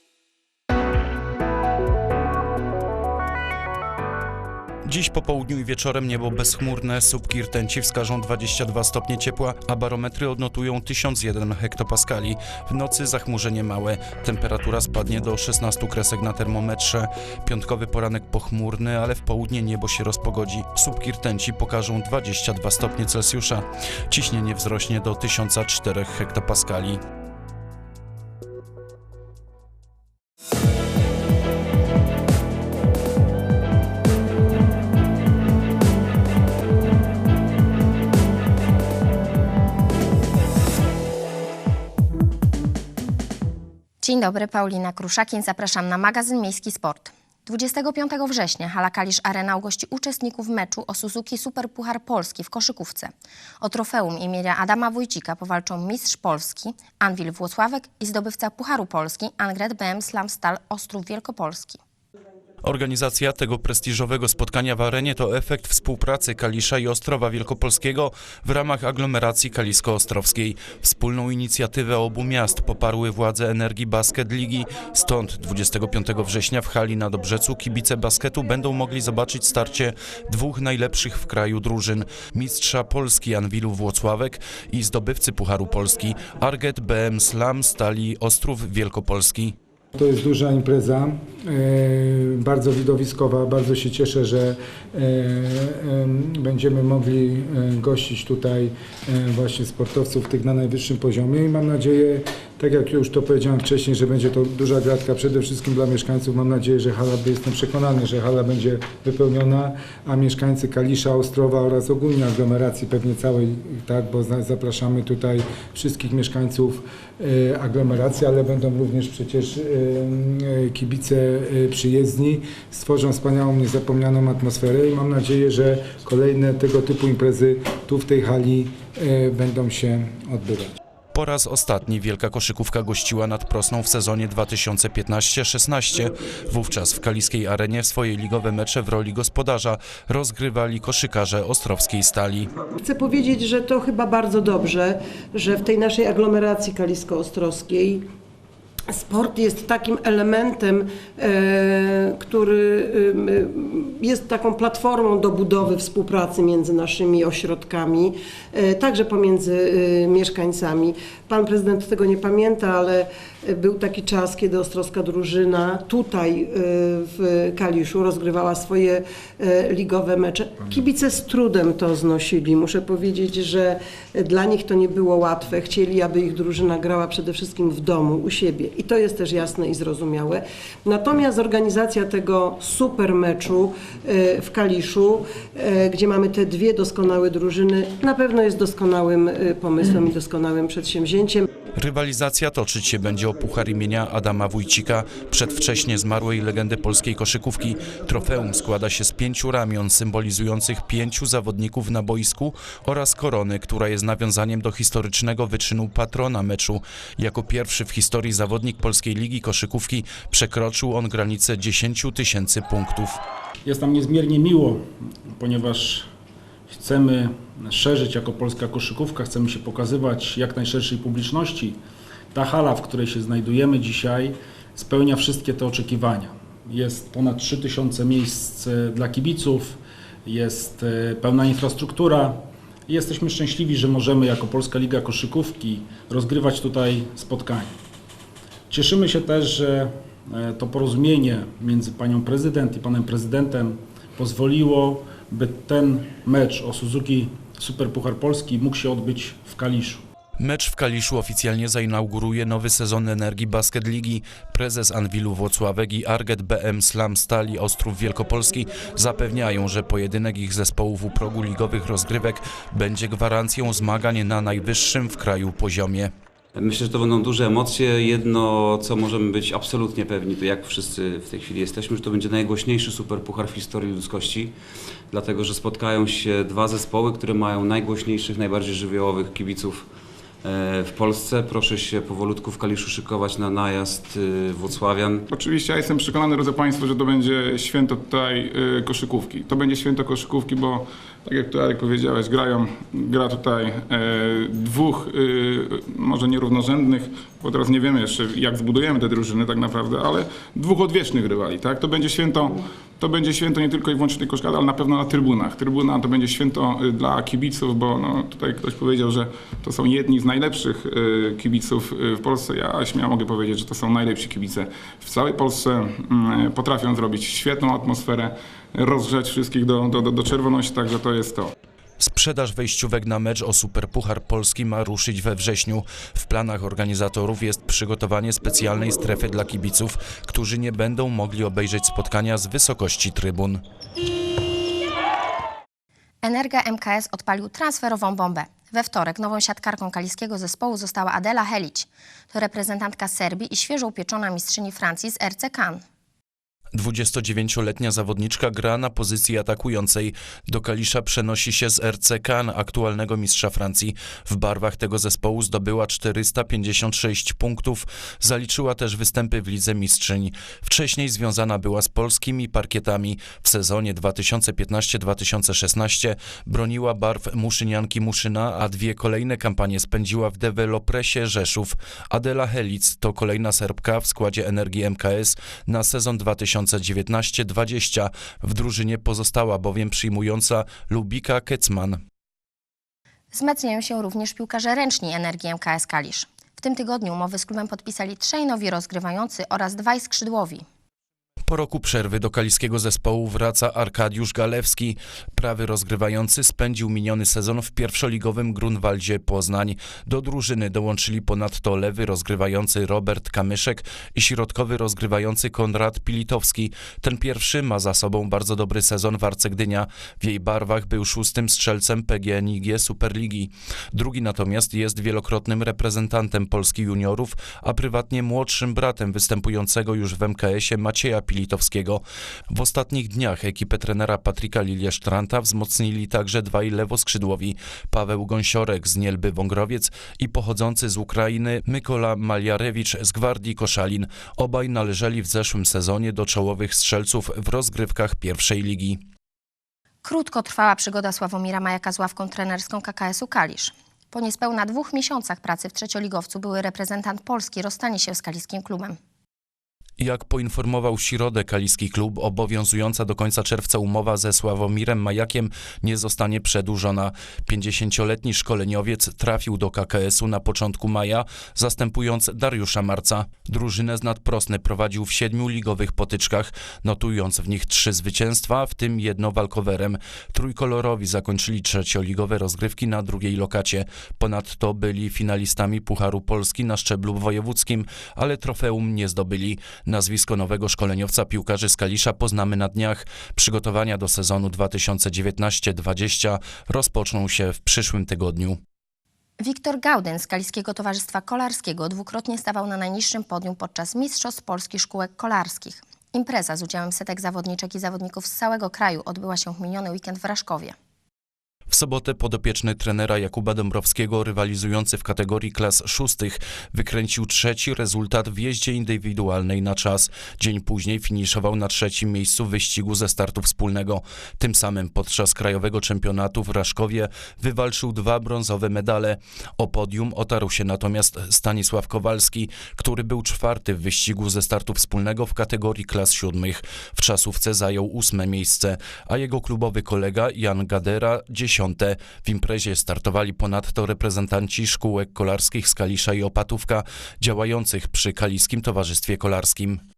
Dziś po południu i wieczorem niebo bezchmurne, słupki rtęci wskażą 22 stopnie ciepła, a barometry odnotują 1001 hektopaskali. W nocy zachmurzenie małe, temperatura spadnie do 16 kresek na termometrze. Piątkowy poranek pochmurny, ale w południe niebo się rozpogodzi. Słupki rtęci pokażą 22 stopnie Celsjusza. Ciśnienie wzrośnie do 1004 hektopaskali. Dzień dobry, Paulina Kruszakin. Zapraszam na magazyn Miejski Sport. 25 września Hala Kalisz Arena ugości uczestników meczu o Suzuki Super Puchar Polski w koszykówce. O trofeum imienia Adama Wójcika powalczą mistrz Polski Anwil Włocławek i zdobywca Pucharu Polski Angret BM Slam Stal Ostrów Wielkopolski. Organizacja tego prestiżowego spotkania w arenie to efekt współpracy Kalisza i Ostrowa Wielkopolskiego w ramach aglomeracji kalisko-ostrowskiej. Wspólną inicjatywę obu miast poparły władze Energii Basket Ligi. Stąd 25 września w hali na Dobrzecu kibice basketu będą mogli zobaczyć starcie dwóch najlepszych w kraju drużyn. Mistrza Polski Anwilu Włocławek i zdobywcy Pucharu Polski Arget BM Slam Stali Ostrów Wielkopolski. To jest duża impreza, e, bardzo widowiskowa. Bardzo się cieszę, że e, em, będziemy mogli e, gościć tutaj właśnie sportowców tych na najwyższym poziomie i mam nadzieję, tak jak już to powiedziałem wcześniej, że będzie to duża gratka przede wszystkim dla mieszkańców. Mam nadzieję, że hala, jestem przekonany, że hala będzie wypełniona, a mieszkańcy Kalisza, Ostrowa oraz ogólnie aglomeracji pewnie całej, tak, bo za- zapraszamy tutaj wszystkich mieszkańców e, aglomeracji, ale będą również przecież e, e, kibice przyjezdni, stworzą wspaniałą, niezapomnianą atmosferę i mam nadzieję, że kolejne tego typu imprezy tu w tej hali będą się odbywać. Po raz ostatni wielka koszykówka gościła nad Prosną w sezonie 2015-16. Wówczas w kaliskiej arenie swoje ligowe mecze w roli gospodarza rozgrywali koszykarze ostrowskiej stali. Chcę powiedzieć, że to chyba bardzo dobrze, że w tej naszej aglomeracji kalisko-ostrowskiej sport jest takim elementem, e, który jest taką platformą do budowy współpracy między naszymi ośrodkami, e, także pomiędzy e, mieszkańcami. Pan prezydent tego nie pamięta, ale e, był taki czas, kiedy ostrowska drużyna tutaj e, w Kaliszu rozgrywała swoje e, ligowe mecze. Kibice z trudem to znosili. Muszę powiedzieć, że dla nich to nie było łatwe. Chcieli, aby ich drużyna grała przede wszystkim w domu, u siebie. I to jest też jasne i zrozumiałe. Natomiast organizacja tego super meczu e, w Kaliszu, gdzie mamy te dwie doskonałe drużyny, na pewno jest doskonałym pomysłem i doskonałym przedsięwzięciem. Rywalizacja toczyć się będzie o puchar imienia Adama Wójcika, przedwcześnie zmarłej legendy polskiej koszykówki. Trofeum składa się z pięciu ramion symbolizujących pięciu zawodników na boisku oraz korony, która jest nawiązaniem do historycznego wyczynu patrona meczu. Jako pierwszy w historii zawodnik Polskiej Ligi Koszykówki przekroczył on granicę 10 tysięcy punktów. Jest nam niezmiernie miło, ponieważ chcemy szerzyć jako polska koszykówka, chcemy się pokazywać jak najszerszej publiczności. Ta hala, w której się znajdujemy dzisiaj, spełnia wszystkie te oczekiwania. Jest ponad 3000 miejsc e, dla kibiców, jest e, pełna infrastruktura. Jesteśmy szczęśliwi, że możemy jako Polska Liga Koszykówki rozgrywać tutaj spotkania. Cieszymy się też, że e, to porozumienie między panią prezydent i panem prezydentem pozwoliło, by ten mecz o Suzuki Super Puchar Polski mógł się odbyć w Kaliszu. Mecz w Kaliszu oficjalnie zainauguruje nowy sezon Energii Basket Ligi. Prezes Anwilu Włocławek i Arget BM Slam Stali Ostrów Wielkopolski zapewniają, że pojedynek ich zespołów u progu ligowych rozgrywek będzie gwarancją zmagań na najwyższym w kraju poziomie. Myślę, że to będą duże emocje. Jedno, co możemy być absolutnie pewni, to jak wszyscy w tej chwili jesteśmy, że to będzie najgłośniejszy superpuchar w historii ludzkości, dlatego że spotkają się dwa zespoły, które mają najgłośniejszych, najbardziej żywiołowych kibiców w Polsce. Proszę się powolutku w Kaliszu szykować na najazd e, Włocławian. Oczywiście ja jestem przekonany, drodzy Państwo, że to będzie święto tutaj y, koszykówki. To będzie święto koszykówki, bo tak jak tu Arek powiedziałeś, grają, gra tutaj e, dwóch, może nierównorzędnych, bo teraz nie wiemy jeszcze jak zbudujemy te drużyny tak naprawdę, ale dwóch odwiecznych rywali, tak? To będzie święto, to będzie święto nie tylko i wyłącznie koszykówki, ale na pewno na trybunach. Trybuna to będzie święto y, dla kibiców, bo no, tutaj ktoś powiedział, że to są jedni z najlepszych y, kibiców y, w Polsce. Ja śmiało mogę powiedzieć, że to są najlepsi kibice w całej Polsce. Mm, Potrafią zrobić świetną atmosferę, rozgrzać wszystkich do, do, do, do czerwoności, także to jest to. Sprzedaż wejściówek na mecz o Superpuchar Polski ma ruszyć we wrześniu. W planach organizatorów jest przygotowanie specjalnej strefy dla kibiców, którzy nie będą mogli obejrzeć spotkania z wysokości trybun. Energa MKS odpalił transferową bombę. We wtorek nową siatkarką kaliskiego zespołu została Adela Helić. To reprezentantka Serbii i świeżo upieczona mistrzyni Francji z RC Cannes. 29-letnia zawodniczka gra na pozycji atakującej. Do Kalisza przenosi się z RC Cannes, aktualnego mistrza Francji. W barwach tego zespołu zdobyła 456 punktów. Zaliczyła też występy w Lidze Mistrzyń. Wcześniej związana była z polskimi parkietami. W sezonie 2015-2016 broniła barw Muszynianki Muszyna, a dwie kolejne kampanie spędziła w Developresie Rzeszów. Adela Helic to kolejna Serbka w składzie Energii MKS na sezon 2019-20. W drużynie pozostała bowiem przyjmująca Lubika Kecman. Wzmacniają się również piłkarze ręczni Energii MKS Kalisz. W tym tygodniu umowy z klubem podpisali trzej nowi rozgrywający oraz dwaj skrzydłowi. Po roku przerwy do kaliskiego zespołu wraca Arkadiusz Galewski. Prawy rozgrywający spędził miniony sezon w pierwszoligowym Grunwaldzie Poznań. Do drużyny dołączyli ponadto lewy rozgrywający Robert Kamyszek i środkowy rozgrywający Konrad Pilitowski. Ten pierwszy ma za sobą bardzo dobry sezon w Arce Gdynia. W jej barwach był szóstym strzelcem PGNiG Superligi. Drugi natomiast jest wielokrotnym reprezentantem Polski juniorów, a prywatnie młodszym bratem występującego już w MKS-ie Macieja Pilitowskiego. W ostatnich dniach ekipę trenera Patryka Liliesztranta wzmocnili także dwaj lewoskrzydłowi Paweł Gąsiorek z Nielby Wągrowiec i pochodzący z Ukrainy Mykola Maliarewicz z Gwardii Koszalin. Obaj należeli w zeszłym sezonie do czołowych strzelców w rozgrywkach pierwszej ligi. Krótko trwała przygoda Sławomira Majaka z ławką trenerską KKS-u Kalisz. Po niespełna dwóch miesiącach pracy w trzecioligowcu były reprezentant Polski rozstanie się z kaliskim klubem. Jak poinformował w środę kaliski klub, obowiązująca do końca czerwca umowa ze Sławomirem Majakiem nie zostanie przedłużona. 50-letni szkoleniowiec trafił do KKS-u na początku maja, zastępując Dariusza Marca. Drużynę z Nadprosny prowadził w siedmiu ligowych potyczkach, notując w nich trzy zwycięstwa, w tym jedno walkowerem. Trójkolorowi zakończyli trzecioligowe rozgrywki na drugiej lokacie. Ponadto byli finalistami Pucharu Polski na szczeblu wojewódzkim, ale trofeum nie zdobyli. Nazwisko nowego szkoleniowca piłkarzy z Kalisza poznamy na dniach. Przygotowania do sezonu 2019-20 rozpoczną się w przyszłym tygodniu. Wiktor Gauden z Kaliskiego Towarzystwa Kolarskiego dwukrotnie stawał na najniższym podium podczas Mistrzostw Polskich Szkółek Kolarskich. Impreza z udziałem setek zawodniczek i zawodników z całego kraju odbyła się w miniony weekend w Raszkowie. W sobotę podopieczny trenera Jakuba Dąbrowskiego, rywalizujący w kategorii klas szóstych, wykręcił trzeci rezultat w jeździe indywidualnej na czas. Dzień później finiszował na trzecim miejscu wyścigu ze startu wspólnego. Tym samym podczas krajowego czempionatu w Raszkowie wywalczył dwa brązowe medale. O podium otarł się natomiast Stanisław Kowalski, który był czwarty w wyścigu ze startu wspólnego w kategorii klas siódmych. W czasówce zajął ósme miejsce, a jego klubowy kolega Jan Gadera W imprezie startowali ponadto reprezentanci szkółek kolarskich z Kalisza i Opatówka, działających przy Kaliskim Towarzystwie Kolarskim.